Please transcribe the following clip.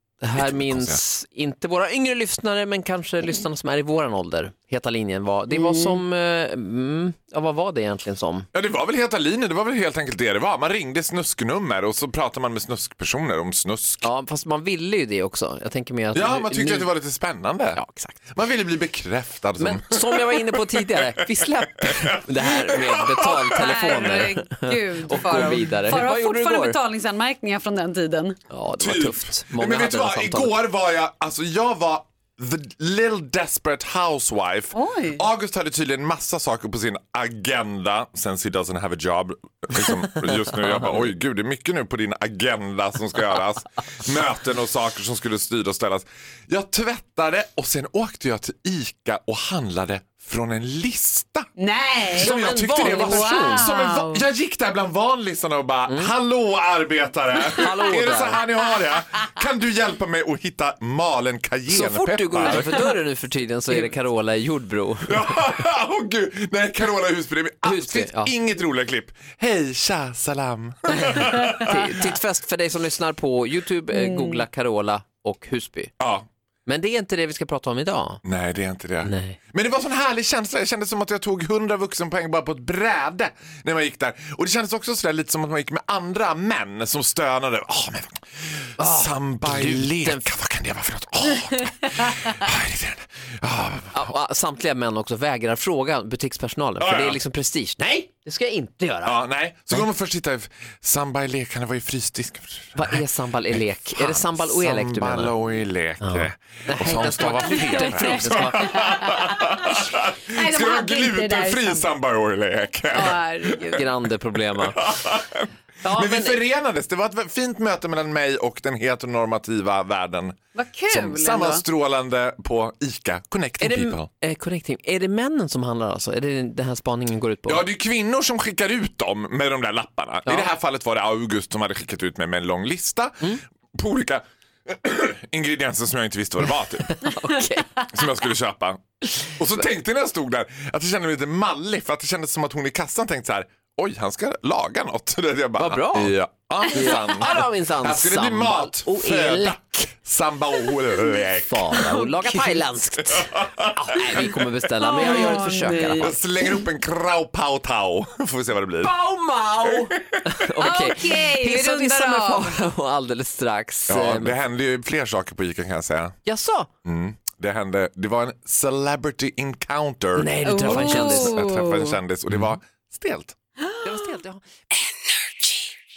Det här minns inte våra yngre lyssnare, men kanske Mm. lyssnarna som är i våran ålder. Heta linjen var, det var som, eh, mm, ja vad var det egentligen som? Ja, det var väl heta linjen. Det var väl helt enkelt det det var. Man ringde snusknummer och så pratade man med snuskpersoner om snusk. Ja, Ja, fast man ville ju det också. Jag tänker mer att... man tyckte att det var lite spännande. Ja, exakt. Man ville bli bekräftad. Som... Men som jag var inne på tidigare, vi släpper det här med betaltelefoner. Herregud. Och gå Farao. vidare. Farao Vad har gjorde du fortfarande igår? betalningsanmärkningar från den tiden. Ja, det var tufft. Många Typ. Men vet hade du det här vad, samtalet. igår var jag, alltså jag var the little desperate housewife. Oj. August hade tydligen massa saker på sin agenda sen she doesn't have a job. Liksom, just nu, jag bara oj gud det är mycket nu på din agenda som ska göras. Möten och saker som skulle styra och ställas. Jag tvättade och sen åkte jag till ICA och handlade från en lista. Nej! Som jag en tyckte det var vanlig Mm. person. som en va- Jag gick där bland vanlisarna och bara, hallå arbetare, Hallå är det så där." här ni har det? Kan du hjälpa mig att hitta malen Så fort du går cayennepeppar? utanför dörren nu för tiden så är det Carola i Jordbro. Åh gud, nej Carola Husby, det Husby, finns ja. inget roligare klipp. Hej, tja, salam. T- Tittfest för dig som lyssnar på YouTube, eh, googla Carola och Husby. ja. Men det är inte det vi ska prata om idag. Nej, det är inte det. Nej. Men det var sån härlig känsla. Jag kände som att jag tog 100 vuxenpoäng bara på ett bräde när man gick där. Och det kändes också sådär lite som att man gick med andra män som stönade. Ah, men vad... Sambaileka, Ah, gluten- vad kan det vara för något? Åh, Ah, irriterande. Ah, Ja, och Samtliga män också vägrar fråga butikspersonalen, för Ja, ja. det är liksom prestige. Nej, det ska jag inte göra. Ja, nej. Så går man först och tittar. Sambaileka, det var ju frysdisk. Vad är sambal elek? Är det sambal och elek du Sambal menar? och elek. Och Nej, som den ska ska vara vara glutenfri. Den fel. ska vara- Nej, Ska det vara hade inte det där glutenfri samtalet. sambal och elek? Ja, herregud. Grande problema. Ja, men, men vi förenades. Det var ett fint möte mellan mig och den heteronormativa världen. Vad kul Som ändå. sammanstrålande på ICA, connecting är det, people. eh, correct team. är det männen som handlar alltså? Är det den här spaningen går ut på? Ja, det är kvinnor som skickar ut dem med de där lapparna. I det här fallet var det August som hade skickat ut mig med en lång lista Mm. på olika ingredienser som jag inte visste vad det var typ. Okej. som jag skulle köpa. Och så tänkte jag när jag stod där att jag kände mig lite mallig för att det kändes som att hon i kassan tänkte så här Oj, han ska laga något. Jag bara, Vad bra. Ja, minsann. Ja, då minsann. Här ska det bli Sambal mat, och föda, elek. samba och elek. Fara och laga thailändskt. Ja, nej, vi kommer beställa, men jag gör ett försök i alla fall. Jag slänger upp en krau pau tau. Får vi se vad det blir. Bow Mau! Okej, Okej, vi Hissa och dissa rundar med av. Farao alldeles strax. Ja, Eh, det hände ju fler saker på ICA kan jag säga. Jaså? Det hände, det var en celebrity encounter. Nej, du träffade en Oh. kändis. Mm. Jag träffade en kändis och det var stelt. Det var stelt, ja. Energy!